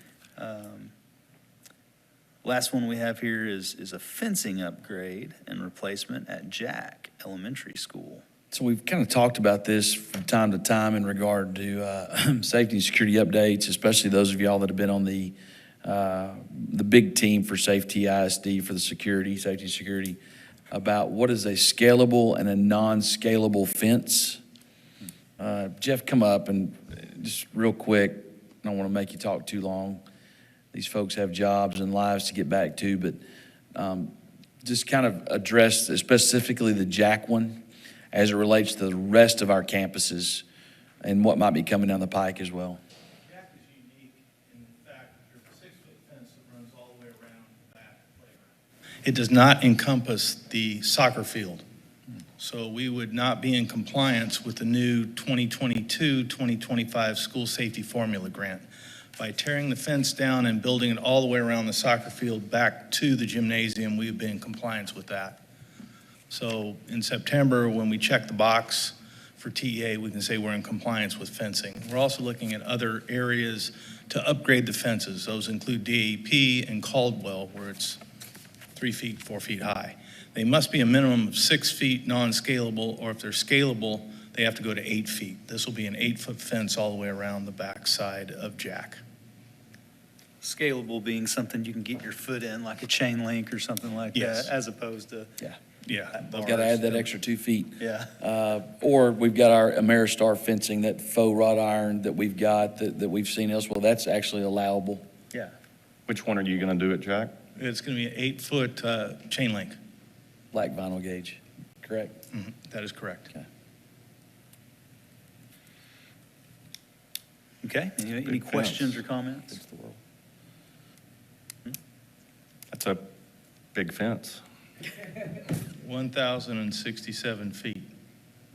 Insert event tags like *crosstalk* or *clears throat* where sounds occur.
Um, Last one we have here is, is a fencing upgrade and replacement at Jack Elementary School. So we've kind of talked about this from time to time in regard to uh, *clears throat* safety and security updates, especially those of y'all that have been on the, uh, the big team for safety ISD for the security, safety and security, about what is a scalable and a non-scalable fence. Uh, Jeff, come up and uh, just real quick, I don't want to make you talk too long. These folks have jobs and lives to get back to, but um, just kind of address specifically the Jack one as it relates to the rest of our campuses and what might be coming down the pike as well. Jack is unique in the fact that there's a six-foot fence that runs all the way around that playground. It does not encompass the soccer field. So we would not be in compliance with the new 2022-2025 school safety formula grant. By tearing the fence down and building it all the way around the soccer field back to the gymnasium, we would be in compliance with that. So in September, when we check the box for TEA, we can say we're in compliance with fencing. We're also looking at other areas to upgrade the fences. Those include DAP and Caldwell, where it's three feet, four feet high. They must be a minimum of six feet non-scalable, or if they're scalable, they have to go to eight feet. This will be an eight-foot fence all the way around the backside of Jack. Scalable being something you can get your foot in, like a chain link or something like that, Yes. as opposed to, Yeah. I've Got to add that extra two feet. yeah. Uh, Or we've got our Ameristar fencing, that faux wrought iron that we've got, that, that we've seen elsewhere, that's actually allowable. Which one are you going to do it, Jack? It's going to be an eight-foot uh, chain link. Black vinyl gauge, correct? Mhm, That is correct. Okay, any, any Big fence. questions or comments? Hmm? That's a big fence. 1,067 feet.